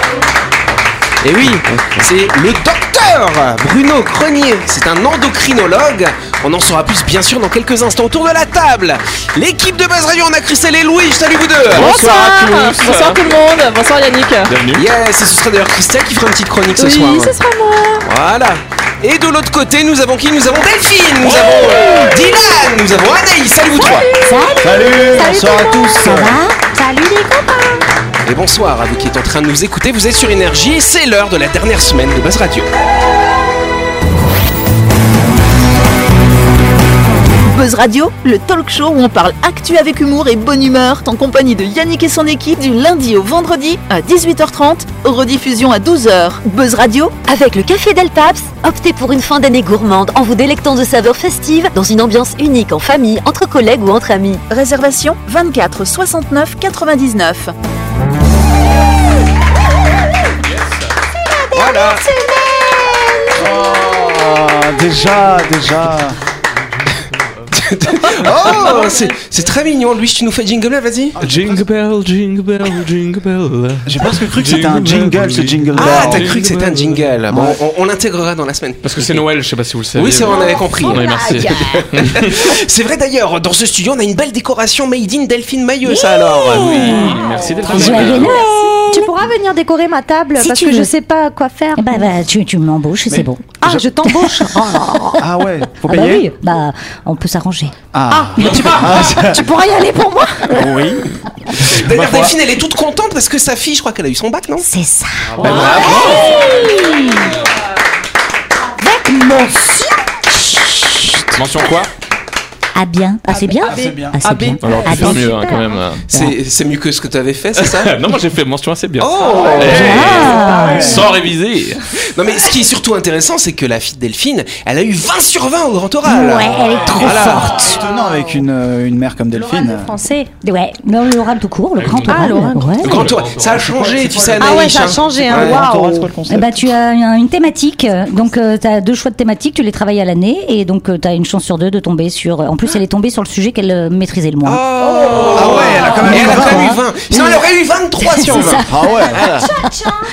Et oui, c'est le docteur Bruno Crenier. C'est un endocrinologue. On en saura plus bien sûr dans quelques instants autour de la table. L'équipe de Buzz Radio, on a Christelle et Louis. Salut vous deux. Bonsoir à tous. Bonsoir tout le monde Bonsoir Yannick Bienvenue. Yes, et ce sera d'ailleurs Christelle qui fera une petite chronique ce Oui, soir. ce sera moi Voilà. Et de l'autre côté, nous avons qui Nous avons Delphine, nous Oh avons euh, Dylan, nous avons Anaïs. Salut vous trois. Salut. Bonsoir à tous. Hein Et bonsoir à vous qui êtes en train de nous écouter. Vous êtes sur Énergie. C'est l'heure de la dernière semaine de Buzz Radio. Buzz Radio, le talk show où on parle actu avec humour et bonne humeur, en compagnie de Yannick et son équipe du lundi au vendredi à 18h30, rediffusion à 12h. Buzz Radio, Avec le café Del Paps, optez pour une fin d'année gourmande en vous délectant de saveurs festives dans une ambiance unique en famille, entre collègues ou entre amis. réservation 24 69 99. Voilà. Ah, déjà, déjà. Oh, c'est c'est très mignon. Louis, tu nous fais jingle là, vas-y. Jingle bell, jingle bell, jingle bell. J'ai presque cru que c'était un jingle, ce jingle Ah, bell. t'as cru que c'était un jingle. Bon, on, on l'intégrera dans la semaine. Parce que c'est Noël, je sais pas si vous le savez. Oui, c'est vrai, on avait compris. Oui, merci. C'est vrai d'ailleurs, dans ce studio, on a une belle décoration made in Delphine Mailleux, ça alors. Oui, merci d'être Joyeux là. Noël Tu pourras venir décorer ma table Si parce tu que veux. je sais pas quoi faire. Bah, bah, tu, tu m'embauches, c'est bon. Ah, je t'embauche. Ah ouais, faut Ah bah oui, payer bah, on peut s'arranger. Ah, tu pourras y aller pour moi. oui. D'ailleurs, Delphine, elle est toute contente parce que sa fille, je crois qu'elle a eu son bac, non C'est ça. Mention quoi Ah bien. Ah, c'est bien Ah, c'est bien. Ah, c'est bien. Alors, Ah, c'est bien. mieux hein, quand même. euh. C'est c'est mieux que ce que t'avais fait, c'est ça Ah, non, moi j'ai fait mention assez bien. Eh, Oh Ah. Sans réviser. Non mais ce qui est surtout intéressant, c'est que la fille de Delphine, elle a eu 20 sur 20 au grand oral. Ouais, elle est trop Voilà. forte. Tenant avec une, euh, une mère comme Delphine. Français. Ouais, non, l'oral tout court, le grand Ah, oral. l'oral. ouais. Le grand oral, ça a changé, tu sais, Anaïs. Ah ouais, ça a hein. changé. Ouais. Hein. Waouh. c'est quoi le Eh concept bah, tu as un- une thématique, euh, donc tu as deux choix de thématiques, tu les travailles à l'année et donc tu as une chance sur deux de tomber sur. euh, En plus, elle est tombée sur le sujet qu'elle euh, maîtrisait le Oh. moins. Ah ouais, elle a quand même, Mais elle a elle a quand même eu vingt. 20. Sinon, elle aurait eu 23 sur C'est 20. ça. Ah ouais,